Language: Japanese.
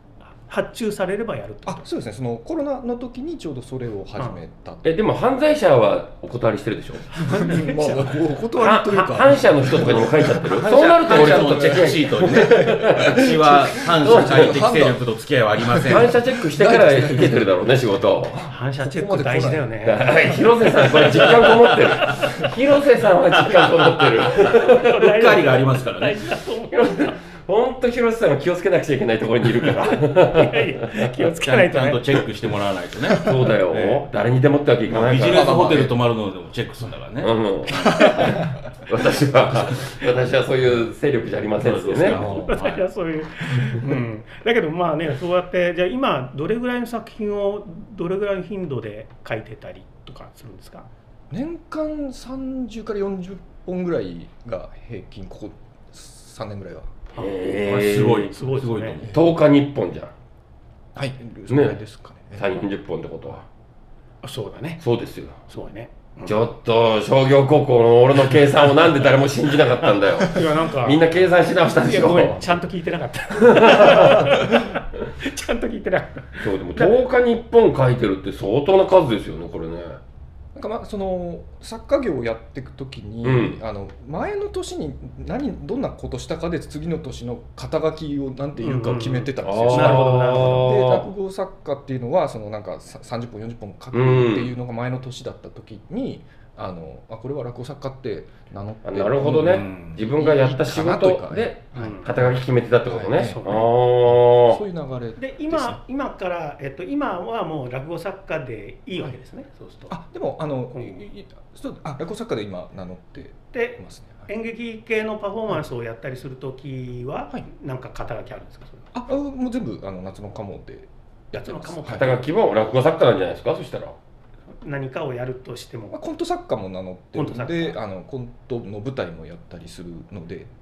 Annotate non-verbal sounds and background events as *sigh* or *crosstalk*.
発注されればやるってことあそうですね、そのコロナの時にちょうどそれを始めた *laughs* と。えでも犯罪者はお断りしてるでしょまあ、お断はりというはか。反社の人とかにも書いちゃってるそうなると俺ちょっと反社のチチェェックシッートにね私は反社会的勢力と付き合いはありまクせん反社チェックしてからいけてるだろうね *laughs* 仕事反射チェック大事だよね広瀬さんこれ実感こもってる広瀬さんは実感こもってるうっかりがありますからね大事だと思う *laughs* 本当広瀬さんは気をつけなくちゃいけないところにいるから *laughs* いやいや気をつけないとちゃんとねチェックしてもらわないとねそうだよ、え誰にでもってわけいかないビかジネらスホテル泊まるのでもチェックするんだからね、うん、私は私はそういう勢力じゃありませんってそうねですか私は *laughs* そういう、うん、だけどまあねそうやってじゃあ今どれぐらいの作品をどれぐらいの頻度で書いてたりとかするんですか年間30から40本ぐらいが平均ここ3年ぐらいはへこれーすごいすごいですねと思う10日に1本じゃんはいそれぐらいですかね3 4 0本ってことはそうだねそうですよそうだねちょっと商業高校の俺の計算をなんで誰も信じなかったんだよいやなんかみんな計算し直したでいしやょごめんちゃんと聞いてなかったちゃんと聞いてなかったそうでも10日に1本書いてるって相当な数ですよねこれねなんかまあその作家業をやっていくときに、うんあの前の年に何どんなことしたかで次の年の肩書きをなんていうかを決めてたんですよ。ーなるほどなるでほ落語作家っていうのはそのなんかさ30本40本書くっていうのが前の年だった時に、あのあこれは落語作家って名乗ってあなるほどねうん自分がやった仕いいかなという事かではいうん肩書き決めてたってことね、はいそうねあそういう流れでですね今今から、えっと、今はもう落語作家でいいわけですね、そうするとあでもあの、うんいいそうあ落語作家で今名乗ってでますね。はい演劇系のパフォーマンスをやったりするときは、はいなんか肩書きあるんですかそれはああもう全部あの夏のカモでやってます。夏のカモはい肩書きも落語作家なんじゃないですかそしたら何かをやるとしてまあ、もコント作家も名乗ってるコントの作であのコントの舞台もやったりするので